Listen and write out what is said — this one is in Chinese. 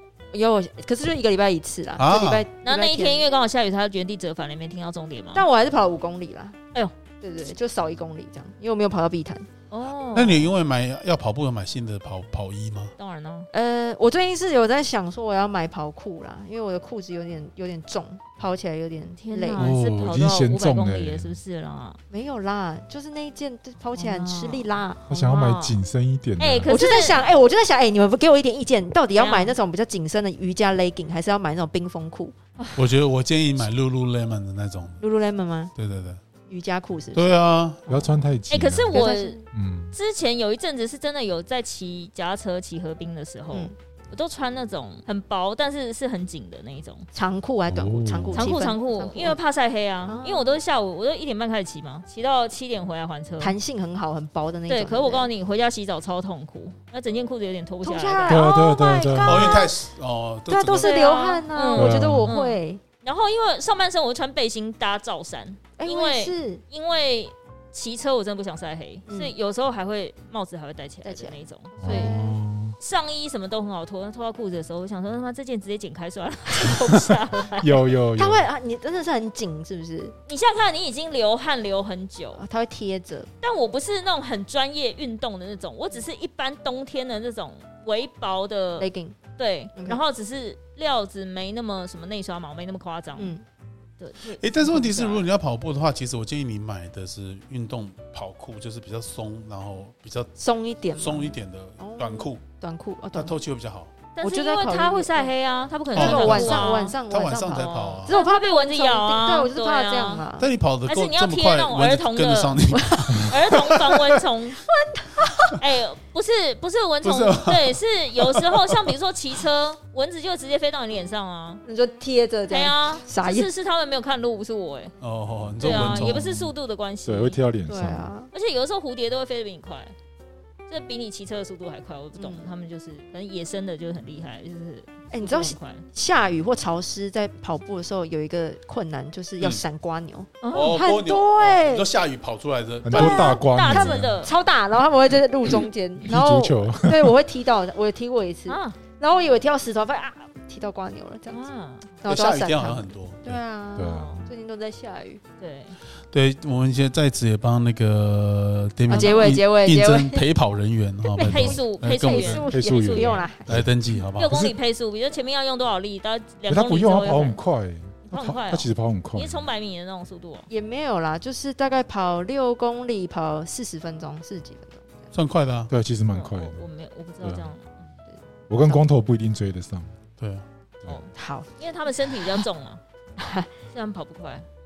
有，可是就一个礼拜一次啦，啊就礼拜。然后那一礼拜天因为刚好下雨，他原地折返了，你没听到重点吗？但我还是跑了五公里啦。哎呦，对对，对就少一公里这样，因为我没有跑到碧潭。哦，那你因为买要跑步有买新的跑跑衣吗？当然啊呢，呃，我最近是有在想说我要买跑裤啦，因为我的裤子有点有点重，跑起来有点天累哪。哦，是已跑经到嫌五百重公了里耶了，是不啊是啦？没有啦，就是那一件就跑起来很吃力啦。我想要买紧身一点的，哦哎可是我就在想，哎、我就在想，哎、你们不给我一点意见，到底要怎样买那种比较紧身的瑜伽 legging，还是要买那种冰风裤我觉得我建议买 Lululemon 的那种。 ？Lululemon 吗？对对对，瑜伽裤是不是？对啊，不要穿太紧啊。哎，可是不要我再是嗯，之前有一阵子是真的有在骑脚踏车骑河滨的哦时候，嗯我都穿那种很薄，但是是很紧的那一种长裤还是短裤？哦长裤，长气裤，氛长裤，因为怕晒黑啊啊。因为我都是下午，我都一点半开始骑嘛，骑到七点回来还车。弹性很好，很薄的那种。对，可是我告诉你，你，回家洗澡超痛苦，那整件裤子有点脱不脱下不来。下来，对啊对啊 Oh 对啊 my 对啊 God 哦，因为太哦，对这啊，个都是流汗呐、嗯我觉得我会，然后因为上半身我会穿背心搭罩衫，哎、因我也为是因为骑车我真的不想晒黑，嗯所以有时候还会帽子还会戴起来戴起的来那一种。所以哦，上衣什么都很好脱，脱到裤子的时候，我想说他妈这件直接剪开算了， 脱不下来。 有有有，它会啊，你真的是很紧，是不是？你想想看，你已经流汗流很久，啊，它会贴着，但我不是那种很专业运动的那种，我只是一般冬天的那种微薄的， legging，对 OK，然后只是料子没那么什么内刷毛，没那么夸张。嗯，对，对啊哎，但是问题是，如果你要跑步的话，其实我建议你买的是运动跑裤，就是比较松，然后比较松一点嘛，松一点的短裤，短裤哦，它短裤。透气会比较好。但我是就因在为考虑嗯它会晒黑啊，它不可能哦穿短裤啊。晚上晚上它晚上跑才，跑啊只，是我怕怕被蚊子咬啊对，我就是怕这对啊样啦。但你跑得还够是你要这么贴快，那种蚊子儿童的跟得上你，儿童防 蚊虫。哎、不是不是蚊虫不是吗，对，是有时候像比如说骑车，蚊子就直接飞到你脸上 啊。你就贴着这对样，啊，傻眼是是他们没有看路，不是我哎、哦，你这对种啊蚊，虫也不是速度的关系，对，会贴到脸对上。啊，而且有的时候蝴蝶都会飞得比你快，这比你骑车的速度还快。我不懂，嗯他们就是可能野生的就是很厉害，就是哎，你知道速度很快下雨或潮湿在跑步的时候有一个困难，就是嗯要闪瓜牛，哦，哦，蜗很牛多你哎说。下雨跑出来的，很多大光啊哦大子只的超大，然后他们会在路中间，嗯踢然后足球， 对我会踢到，我有踢过一次，啊然后我以为踢到石头，发现啊踢到瓜牛了这样子，啊，然后就要下雨闪天好像它很。多。对啊，对啊，最近都在下雨。对，对，我们现在在此也帮那个嗯 d a m 啊结尾结尾应结尾征陪跑人员哈， 拜托配速哎来配跟我速们员配速员不用啦，来登记好不六好？公里配速，比如前面要用多少力，到两他公不里之用，他后跑要很快，跑很快哦他其实跑很快你是，冲百米的那种速度哦。也没有啦，就是大概跑六公里，跑四十分钟，四十几分钟。算快的啊，对，其实蛮快的啊我。哦我没有，我不知道这样。嗯我跟光头不一定追得上，对啊，哦，好，因为他们身体比较重 嘛，这样跑不快。